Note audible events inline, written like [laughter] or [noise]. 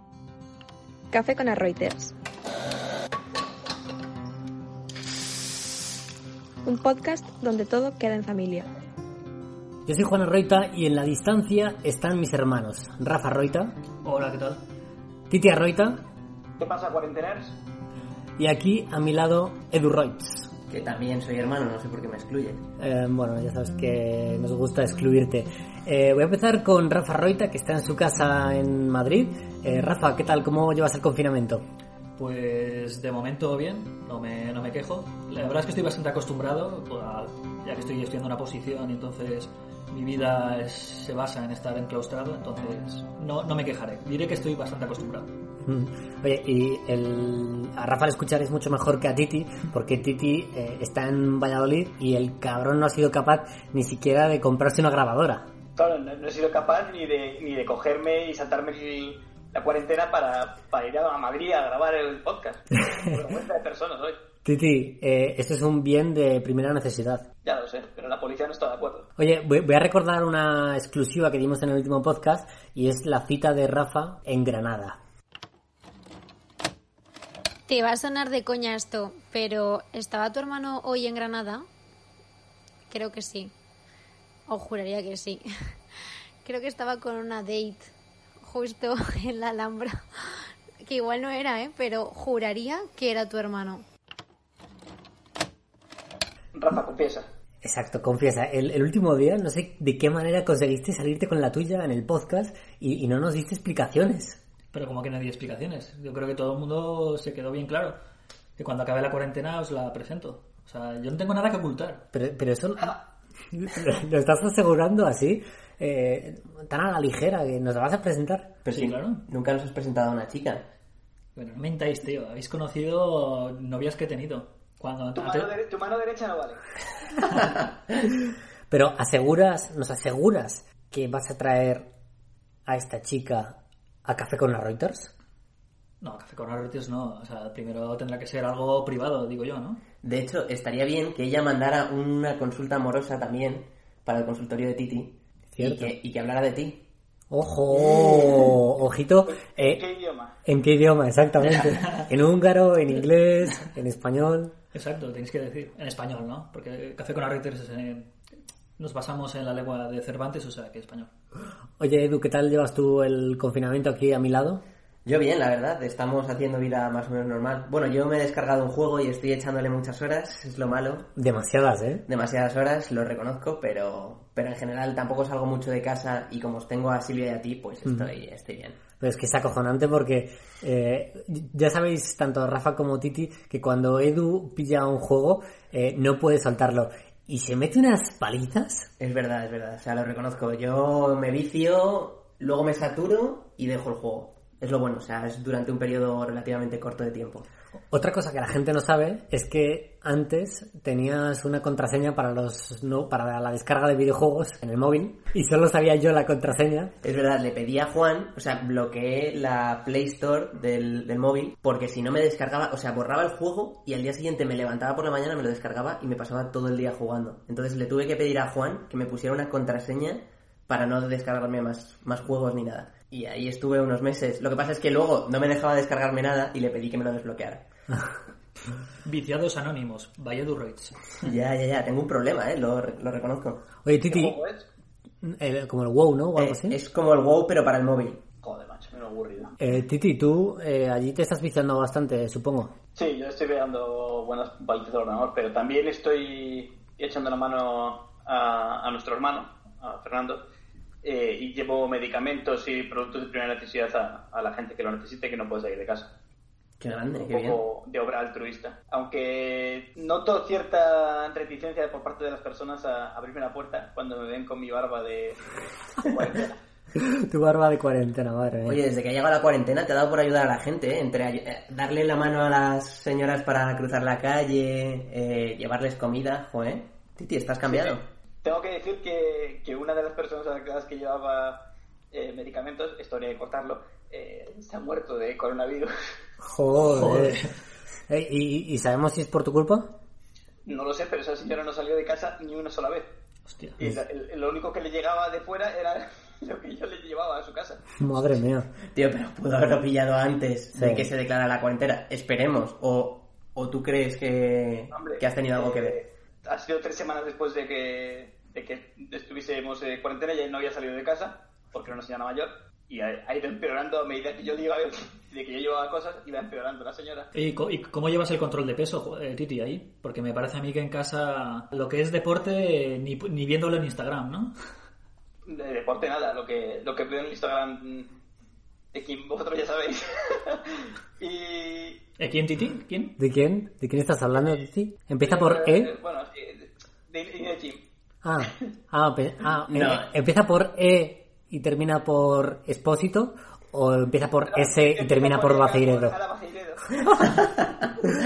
Café con Reuters. Un podcast donde todo queda en familia. Yo soy Juan Arroita y en la distancia están mis hermanos Rafa Arroita, Hola, ¿qué tal? Titi Arroita ¿Qué pasa, cuarenteners? y aquí a mi lado Edu Reutz. Que también soy hermano, no sé por qué me excluye. Eh, bueno, ya sabes que nos gusta excluirte. Eh, voy a empezar con Rafa Roita, que está en su casa en Madrid. Eh, Rafa, ¿qué tal? ¿Cómo llevas el confinamiento? Pues de momento bien, no me, no me quejo. La verdad es que estoy bastante acostumbrado, pues, a- ya que estoy estudiando una posición y entonces mi vida es- se basa en estar enclaustrado, entonces no, no me quejaré. Diré que estoy bastante acostumbrado. Mm. Oye, y el, a Rafa al escuchar es mucho mejor que a Titi, porque Titi eh, está en Valladolid y el cabrón no ha sido capaz ni siquiera de comprarse una grabadora. Claro, no, no he sido capaz ni de, ni de cogerme y saltarme el- la cuarentena para, para ir a Madrid a grabar el podcast. Por cuenta de personas hoy. Titi, eh, eso es un bien de primera necesidad. Ya lo sé, pero la policía no está de acuerdo. Oye, voy voy a recordar una exclusiva que dimos en el último podcast y es la cita de Rafa en Granada. Te va a sonar de coña esto, pero ¿estaba tu hermano hoy en Granada? Creo que sí. O juraría que sí. [laughs] Creo que estaba con una date justo [laughs] en la Alhambra. Que igual no era, ¿eh? Pero juraría que era tu hermano. Rafa, confiesa. Exacto, confiesa, el, el último día no sé de qué manera conseguiste salirte con la tuya en el podcast y, y no nos diste explicaciones. Pero como que nadie explicaciones. Yo creo que todo el mundo se quedó bien claro. Que cuando acabe la cuarentena os la presento. O sea, yo no tengo nada que ocultar. Pero, pero eso Ah. [laughs] lo estás asegurando así, eh, tan a la ligera, que nos la vas a presentar. Pero sí, claro. Nunca nos has presentado a una chica. Bueno, no mentáis, tío. Habéis conocido novias que he tenido. Cuando Tu mano, dere- tu mano derecha no vale. Pero aseguras, nos aseguras que vas a traer a esta chica a café con las Reuters. No, café con arrotios no. O sea, primero tendrá que ser algo privado, digo yo, ¿no? De hecho, estaría bien que ella mandara una consulta amorosa también para el consultorio de Titi. Cierto. Y que, y que hablara de ti. Ojo, [laughs] ojito. ¿En qué eh, idioma? ¿En qué idioma? Exactamente. En húngaro, en inglés, en español. Exacto, tenéis que decir. En español, ¿no? Porque Café con Arreuters es en- nos basamos en la lengua de Cervantes, o sea, que español. Oye, Edu, ¿qué tal llevas tú el confinamiento aquí a mi lado? Yo bien, la verdad, estamos haciendo vida más o menos normal. Bueno, yo me he descargado un juego y estoy echándole muchas horas, es lo malo. Demasiadas, ¿eh? Demasiadas horas, lo reconozco, pero, pero en general tampoco salgo mucho de casa y como os tengo a Silvia y a ti, pues estoy, estoy bien. Pero es que es acojonante porque eh, ya sabéis, tanto Rafa como Titi, que cuando Edu pilla un juego eh, no puede soltarlo. Y se mete unas palitas. Es verdad, es verdad, o sea, lo reconozco. Yo me vicio, luego me saturo y dejo el juego. Es lo bueno, o sea, es durante un periodo relativamente corto de tiempo. Otra cosa que la gente no sabe es que antes tenías una contraseña para los no para la descarga de videojuegos en el móvil y solo sabía yo la contraseña Es verdad, le pedí a Juan, o sea, bloqueé la Play Store del, del móvil, porque si no me descargaba, o sea, borraba el juego y al día siguiente me levantaba por la mañana, me lo descargaba y me pasaba todo el día jugando. Entonces le tuve que pedir a Juan que me pusiera una contraseña para no descargarme más, más juegos ni nada. Y ahí estuve unos meses. Lo que pasa es que luego no me dejaba descargarme nada y le pedí que me lo desbloqueara. Viciados Anónimos, Valladurroids. Ya, ya, ya, tengo un problema, ¿eh? Lo, re- lo reconozco. Oye, ¿Qué Titi, juego es? eh, como el WoW, ¿no? O algo Eh, así. es como el WoW, pero para el móvil. Joder, macho, me lo he aburrido. Eh, Titi, tú eh, allí te estás viciando bastante, supongo. [laughs] Sí, yo estoy pegando buenas palitas de ordenador, pero también estoy echando la mano a, a nuestro hermano, a Fernando, eh, y llevo medicamentos y productos de primera necesidad a, a la gente que lo necesite que no puede salir de casa. Qué grande, un qué bien. poco de obra altruista. Aunque noto cierta reticencia por parte de las personas a abrirme la puerta cuando me ven con mi barba de... cuarentena. tu barba de cuarentena, madre mía. Oye, desde que ha llegado la cuarentena te ha dado por ayudar a la gente, ¿eh? entre ay- eh, darle la mano a las señoras para cruzar la calle, eh, llevarles comida, joder. Titi, estás cambiado. Tengo que decir que, que una de las personas a las que llevaba eh, medicamentos, esto habría que cortarlo, eh, se ha muerto de coronavirus. [laughs] Joder. Eh, ¿y, y sabemos si es por tu culpa? No lo sé, pero esa señora no salió de casa ni una sola vez. Hostia. Y la- el- lo único que le llegaba de fuera era [laughs] lo que yo le llevaba a su casa. Madre mía. Tío, pero pudo haberlo pillado antes de Sí. que se declara la cuarentena. Esperemos. O, o tú crees que, Hombre, que has tenido algo que ver. eh, Ha sido tres semanas después de que, de que estuviésemos en cuarentena y él no había salido de casa, porque era una señora mayor, y ha, ha ido empeorando a medida que yo le iba de que yo llevaba cosas, iba empeorando la señora. ¿Y, co- y cómo llevas el control de peso, jo- eh, Titi, ahí? Porque me parece a mí que en casa lo que es deporte, eh, ni, pu- ni viéndolo en Instagram, ¿no? De deporte nada, lo que, lo que veo en Instagram mm, de quien vosotros ya sabéis. [laughs] y... ¿Eh, ¿Quién, Titi? ¿Quién? ¿De quién? ¿De quién estás hablando, Titi? Empieza por eh, E. Bueno, eh, de, de, de gym. Ah, ah, pe- ah, No. eh, empieza por E y termina por Espósito o empieza por S y termina por Baceiredo. Ahora Baceiredo.